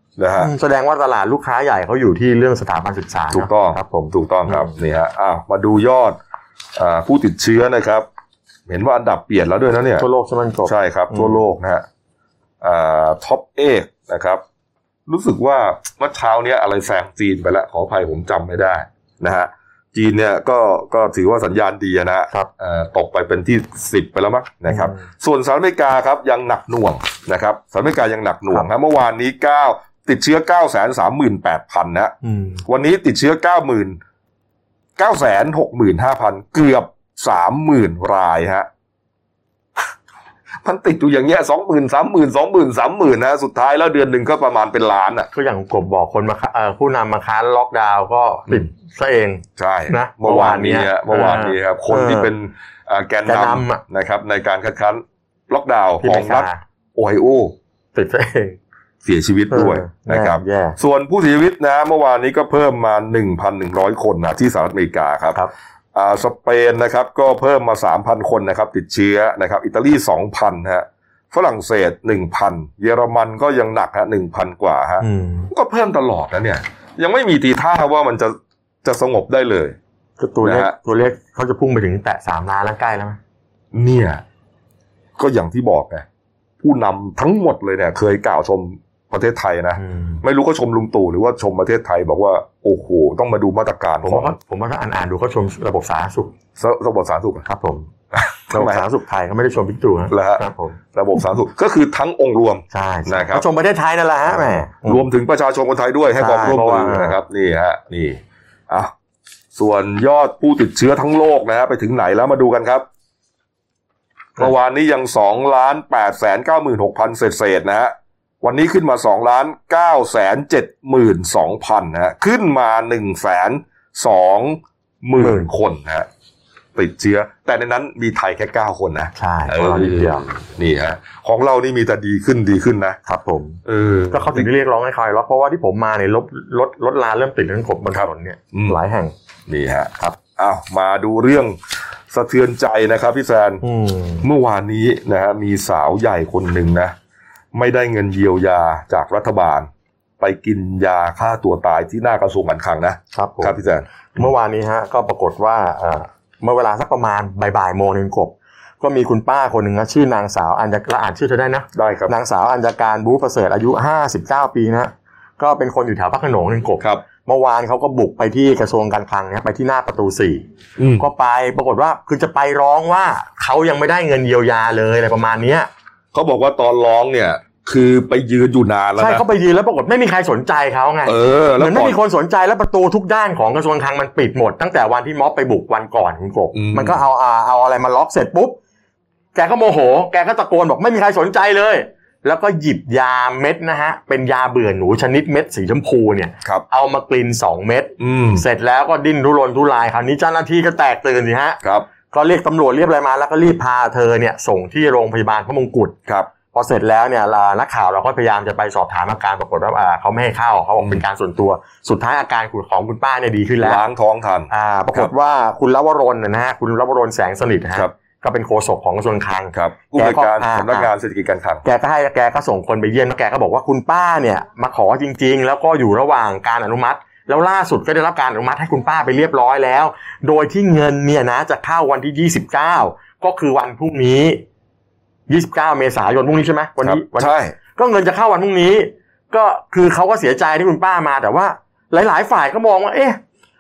นะฮะ อืมแสดงว่าตลาดลูกค้าใหญ่เขาอยู่ที่เรื่องสถาบันศึกษา ถูกต้อง ครับผม ถูกต้องครับนี่ฮะอ้าวมาดูยอดอาผู้ติดเชื้อนะครับ เห็นว่าอันดับเปลี่ยนแล้วด้วยนะเนี่ย ทั่วโลกใช่ไหมกบ ใช่ครับ อืม ทั่วโลกนะฮะท็อปเอกนะครับ รู้สึกว่าเมื่อเช้าเนี้ยอะไรแซงจีนไปแล้วขออภัยผมจำไม่ได้นะฮะจีนเนี่ยก็ก็ถือว่าสัญญาณดีนะฮะ ครับ เอ่อตกไปเป็นที่ 10 ไปแล้วมั้งนะครับ อืม ส่วนสหรัฐอเมริกาครับยังหนักหน่วงนะครับสหรัฐอเมริกายังหนักหน่วงนะเมื่อวานนี้ 9 ติดเชื้อ 9 3 8 0 0 0 นะ อืม วันนี้ติดเชื้อ 9 0 0 9 6 5 0 0 เกือบ 30,000 รายฮะ มันติดอยู่อย่างเงี้ยสองหมื่นสามหมื่นสองหมื่นสามหมื่นนะสุดท้ายแล้วเดือนหนึ่งก็ประมาณเป็นล้านอ่ะ ก็อย่างกบบอกคนมาค้าเอ่อผู้นำมาค้านล็อกดาวน์ก็ปิดซะเอง ใช่ นะ เมื่อวานนี้ฮะ เมื่ เมื่อวาวอาน นนี้ นี้ อ่ะ ครับคน เออ ที่เป็นอ่าแกน แกน น นำอ่ะ ำนะครับ ในการคัดค้านล็อกดาวน์ ที่ ขอ ไม่ ง ค้า รัฐ โอไฮโอ ติดซะเอง เสียชีวิตด้วย เออ นะครับ แย่ ส่วนผู้เสียชีวิตนะ เมื่อวานนี้ก็เพิ่มมา 1,100 คนนะที่สหรัฐอเมริกาครับ ครับ อ่าสเปนนะครับก็เพิ่มมา 3,000 คนนะครับ ติดเชื้อนะครับ อิตาลี 2,000ฮะฝรั่งเศส 1,000 เยอรมันก็ยังหนักฮะ1,000 กว่าฮะ อืม ก็เพิ่มตลอดนะเนี่ย ยังไม่มีทีท่าว่ามันจะจะสงบได้เลย ก็ตัวเลข นะฮะ ตัวเลขเขาจะพุ่งไปถึงแตะสามล้านแล้วใกล้แล้วไหม เนี่ย ก็อย่างที่บอกไงผู้นำทั้งหมดเลยเนี่ย เคยกล่าวชมประเทศไทยนะ อืม ไม่รู้เขาชมลุงตู่หรือว่าชมประเทศไทยบอกว่า โอ้โห ต้องมาดูมาตรการ ผม ของ ว่าผมว่าถ้าอ่านๆดูเขาชมระบบสาธารณสุข สระบบสาธารณสุขอะ ครับผม ทำ ระบบ ไม สาธารณสุขไทยเขาไม่ได้ชมบิ๊กตู่นะ เหรอฮะ ครับผม ระบบสาธารณสุขก็คือทั้งองค์รวม ใช่ใช่ นะครับ เขาชมประเทศไทยนั่นแหละฮะแหม รวมถึงประชาชนคนไทยด้วยให้ความ ใช่ ร่วมมือ เพราะว่า นะครับ นี่ฮะนี่อ่ะส่วนยอดผู้ติดเชื้อทั้งโลกนะฮะไปถึงไหนแล้วมาดูกันครับ เมื่อวานนี้ยังสองล้านแปดแสนเก้าหมื่นหกพันเศษๆนะฮะ วันนี้ขึ้นมา2ล้าน9แสน7หมื่น2พันนะฮะขึ้นมา1แสน2หมื่นคนนะฮะติดเชื้อ แต่ในนั้นมีไทยแค่ 9 คนนะ ใช่ เออ ของเรานิดเดียว นี่ฮะของเรานี่มีแต่ดีขึ้นดีขึ้นนะครับ ผม เออ ก็เขาถึงได้เรียกร้องให้คลายล็อกเพราะว่าที่ผมมาเนี่ยรถรถรถลาเริ่มติดเรื่องกบบนถนนเนี่ย อืม หลายแห่ง นี่ฮะ ครับ อ้าวมาดูเรื่องสะเทือนใจนะครับพี่แซน อืม เมื่อวานนี้นะฮะมีสาวใหญ่คนหนึ่งนะ ไม่ได้เงินเยียวยาจากรัฐบาล ไปกินยาฆ่าตัวตายที่หน้ากระทรวงการคลังนะครับ ผม ครับพี่แซน เมื่อวานนี้ฮะก็ปรากฏว่าเอ่อเมื่อเวลาสักประมาณบ่ายๆโมงหนึงกบ ก็มีคุณป้าคนหนึ่งนะชื่อนางสาวอัญญาเราอ่านชื่อเธอได้นะ ได้ครับ นางสาวอัญญาการบูประเสริฐอายุ 59 ปีนะฮะก็เป็นคนอยู่แถวพระโขนงหนึงกบ ครับ เมื่อวานเขาก็บุกไปที่กระทรวงการคลังนะไปที่หน้าประตู 4 อืม ก็ไปปรากฏว่าคือจะไปร้องว่าเขายังไม่ได้เงินเยียวยาเลยอะไรประมาณเนี้ย เขาบอกว่าตอนร้องเนี่ย คือไปยืนอยู่นานแล้ว ใช่ นะ เขาไปยืนแล้วปรากฏไม่มีใครสนใจเขาไง เออ เห แล้ว มือน ก่ ไม่ อน มีคนสนใจแล้วประตูทุกด้านของกระทรวงคลังมันปิดหมด ตั้งแต่วันที่ม็อบไปบุกวันก่อนคุณกบ อืม มันก็เอาอ่าเอาอะไรมาล็อกเสร็จปุ๊บ แกก็โมโห แกก็ตะโกนบอกไม่มีใครสนใจเลย แล้วก็หยิบยาเม็ดนะฮะ เป็นยาเบื่อหนูชนิดเม็ดสีชมพูเนี่ย ครับ เอามากลินสองเม็ด อืม เสร็จแล้วก็ดิ้นทุรนทุรายคราวนี้เจ้าหน้าที่ก็แตกตื่นสิฮะ ครับ ก็เรียกตำรวจเรียบอะไรมาแล้วก็รีบพาเธอเนี่ยส่งที่โรงพยาบาลพระมงกุฎ ครับ พอเสร็จแล้วเนี่ยอ่านักข่าวเราก็พยายามจะไปสอบถามอาการปรากฏว่าอ่าเขาไม่ให้เข้าเขาบอกเป็นการส่วนตัว สุดท้ายอาการคุณของคุณป้าเนี่ยดีขึ้นแล้ว ล้างท้องทัน อ่าปรากฏว่าคุณลวรนนะฮะคุณลวรนแสงสนิทนะฮะ ครับ ก็เป็นโฆษกของกระทรวงคลัง ครับผู้บริการ อ่า สำนักงานเศรษฐกิจการคลัง แกก็ให้แกก็ส่งคนไปเยี่ยมแล้วแกก็บอกว่าคุณป้าเนี่ยมาขอจริง ๆ แล้วก็อยู่ระหว่างการอนุมัติ แล้วล่าสุดก็ได้รับการอนุมัติให้คุณป้าไปเรียบร้อยแล้ว โดยที่เงินเนี่ยนะจะเข้าวันที่ 29 ก็คือวันพรุ่งนี้ 29 เมษายนพรุ่งนี้ใช่ไหมวันนี้ ครับ วัน ใช่ ก็เงินจะเข้าวันพรุ่งนี้ ก็คือเขาก็เสียใจที่คุณป้ามาแต่ว่า หลาย ๆ ฝ่ายก็มองว่า เอ๊ะ